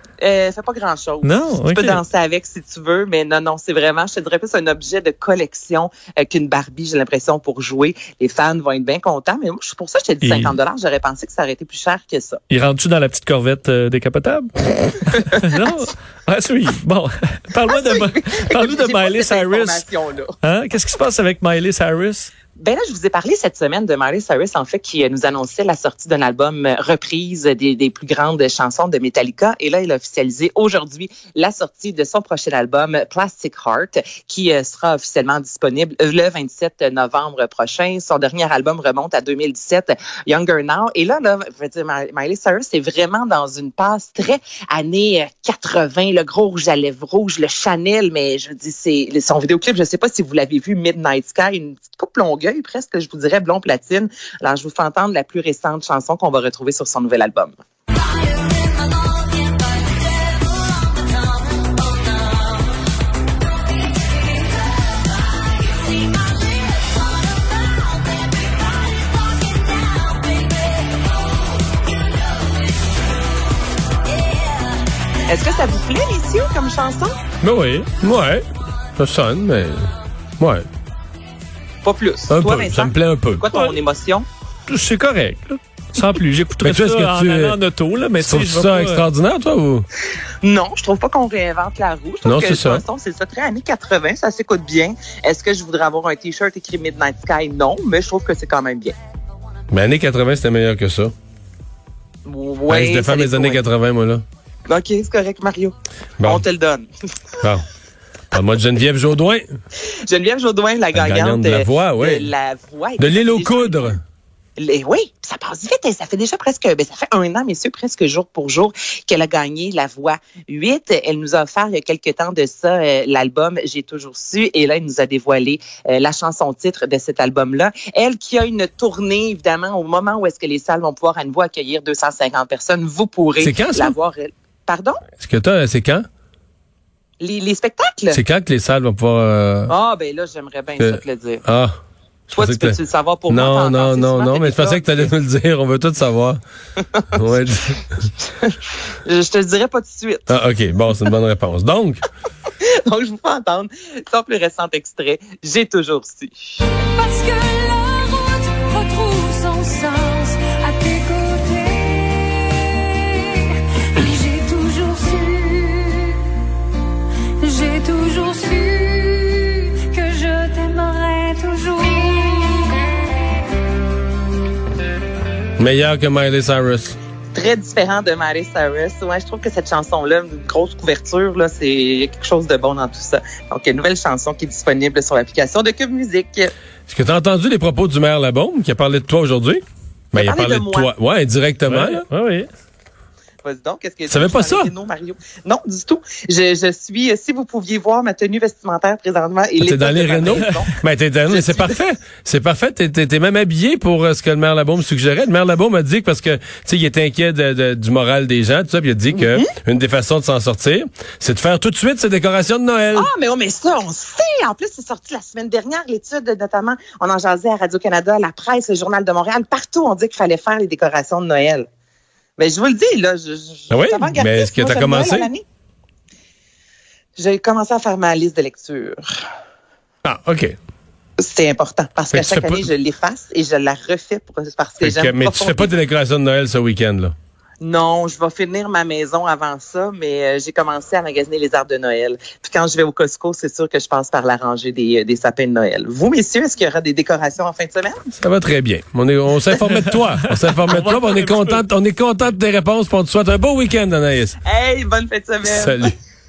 Euh, fait pas grand-chose. Non, Tu peux ok. danser avec si tu veux, mais non, non, c'est vraiment, je te dirais plus un objet de collection euh, qu'une Barbie, j'ai l'impression, pour jouer. Les fans vont être bien contents, mais moi, je- pour ça, je t'ai dit Et- 50 j'aurais pensé que ça aurait été plus cher que ça. Il rentre-tu dans la petite corvette euh, décapotable? non? Ah, oui. Bon, parle-moi de, parle de Ah, J'ai pas Miley cette Cyrus. information-là. Hein? Qu'est-ce qui se passe avec Miley Cyrus? Ben là, je vous ai parlé cette semaine de Miley Cyrus, en fait, qui euh, nous annonçait la sortie d'un album euh, reprise des, des plus grandes chansons de Metallica. Et là, elle a officialisé aujourd'hui la sortie de son prochain album, Plastic Heart, qui euh, sera officiellement disponible euh, le 27 novembre prochain. Son dernier album remonte à 2017, Younger Now. Et là, là, je veux dire, Mi- Miley Cyrus est vraiment dans une passe très années euh, 80, le gros rouge à lèvres rouge, le Chanel, mais je veux dire, c'est son vidéoclip, je sais pas si vous l'avez vu, Midnight Sky, une petite coupe longueuil, presque, je vous dirais, blond platine. Alors, je vous fais entendre la plus récente chanson qu'on va retrouver sur son nouvel album. Fire in the morning. Est-ce que ça vous plaît, messieurs, comme chanson? Mais Ben oui, ouais. Ça sonne, mais. Ouais. Pas plus. Un Toi, peu. Vincent, Ça me plaît un peu. quoi ton Ouais. émotion? C'est correct. là. Sans plus. J'écouterais Mais toi, ça est-ce que en tu, allant euh, en auto, là, mais Tu trouves si je vais ça pas, euh, extraordinaire, toi, ou? Non, je trouve pas qu'on réinvente la roue. Je trouve Non, que c'est le ça. chanson, c'est ça, très années 80, ça s'écoute bien. Est-ce que je voudrais avoir un T-shirt écrit Midnight Sky? Non, mais je trouve que c'est quand même bien. Mais années 80, c'était meilleur que ça. Oui, Hey, je défends mes années 80, moi, là. 80. OK, c'est correct, Mario. Bon. On te le donne. Bon. Parle-moi de Ah, Geneviève Jaudoin, Geneviève Jaudoin, la gagnante, gagnante de la euh, voix, oui. de la voix. de l'île aux coudres. Les- oui, ça passe vite. hein. Ça fait déjà presque, ben, ça fait un an, messieurs, presque jour pour jour qu'elle a gagné la voix 8. Elle nous a offert il y a quelques temps de ça euh, l'album J'ai toujours su. Et là, elle nous a dévoilé euh, la chanson titre de cet album-là. Elle qui a une tournée, évidemment, au moment où est-ce que les salles vont pouvoir à nouveau accueillir 250 personnes, vous pourrez C'est quand, ça? la voir. euh, Pardon? Est-ce que t'as, c'est quand? Les, les spectacles? C'est quand que les salles vont pouvoir. euh, Ah, ben là, j'aimerais bien Euh, ça te le dire. Ah. Je Toi, pensais tu que peux-tu le savoir pour moi? non, T'entends, non, c'est non, souvent non, fait mais des je pensais cas. que t'allais nous le dire. On veut tout savoir. Ouais. Je, je te le dirai pas tout de suite. Ah, OK. Bon, c'est une bonne réponse. Donc, Donc, je vous fais entendre son plus récent extrait, J'ai toujours su. Parce que la route retrouve son sens à tes côtés. Oui, j'ai toujours su, j'ai toujours su que je t'aimerais toujours. meilleur que Miley Cyrus. Très différent de Miley Cyrus. Ouais, je trouve que cette chanson-là, une grosse couverture, là, c'est il y a quelque chose de bon dans tout ça. Donc, une nouvelle chanson qui est disponible sur l'application de Cube Musique. Est-ce que t'as entendu les propos du maire Labaume qui a parlé de toi aujourd'hui? Ben, Il a parlé de moi. toi. Ouais, directement. ouais, là. ouais, ouais. Vas-y donc, est-ce que savais tu pas parles ça? des noms, Mario? Non, du tout. Je, je suis, euh, si vous pouviez voir ma tenue vestimentaire présentement et T'es l'état dans les de ma Renault. maison. Ben, t'es dans- Je mais c'est suis- parfait. C'est parfait. T'es- T'es t'es même habillé pour euh, ce que le maire Labaume suggérait. Le maire Labaume a dit que parce que, tu sais, il était inquiet de- de- du moral des gens, tout ça, puis il a dit que une des façons de s'en sortir, c'est de faire tout de suite ses décorations de Noël. Ah, mais, oh, mais ça, on sait. En plus, c'est sorti la semaine dernière, l'étude, notamment. On en jasait à Radio-Canada, à la presse, le Journal de Montréal. Partout, on dit qu'il fallait faire les décorations de Noël. Mais je vous le dis, là, je. je- Ah oui? je suis avant-gardiste. Mais est-ce que Moi, t'as j'aime Noël commencé? à l'année. J'ai commencé à faire ma liste de lecture. Ah, OK. C'est important parce Fait qu'à que tu chaque fais pas- année, je l'efface et je la refais pour- parce que Fait que- j'aime mais tu fais pas profondément. des décorations de Noël ce week-end, là. Non, je vais finir ma maison avant ça, mais euh, j'ai commencé à magasiner les arbres de Noël. Puis quand je vais au Costco, c'est sûr que je passe par la rangée des, euh, des sapins de Noël. Vous, messieurs, est-ce qu'il y aura des décorations en fin de semaine? Ça va très bien. On est, on s'informe de toi. On s'informe de toi. puis On est content, on est content de tes réponses. puis On te souhaite un beau week-end, Anaïs. Hey, bonne fin de semaine!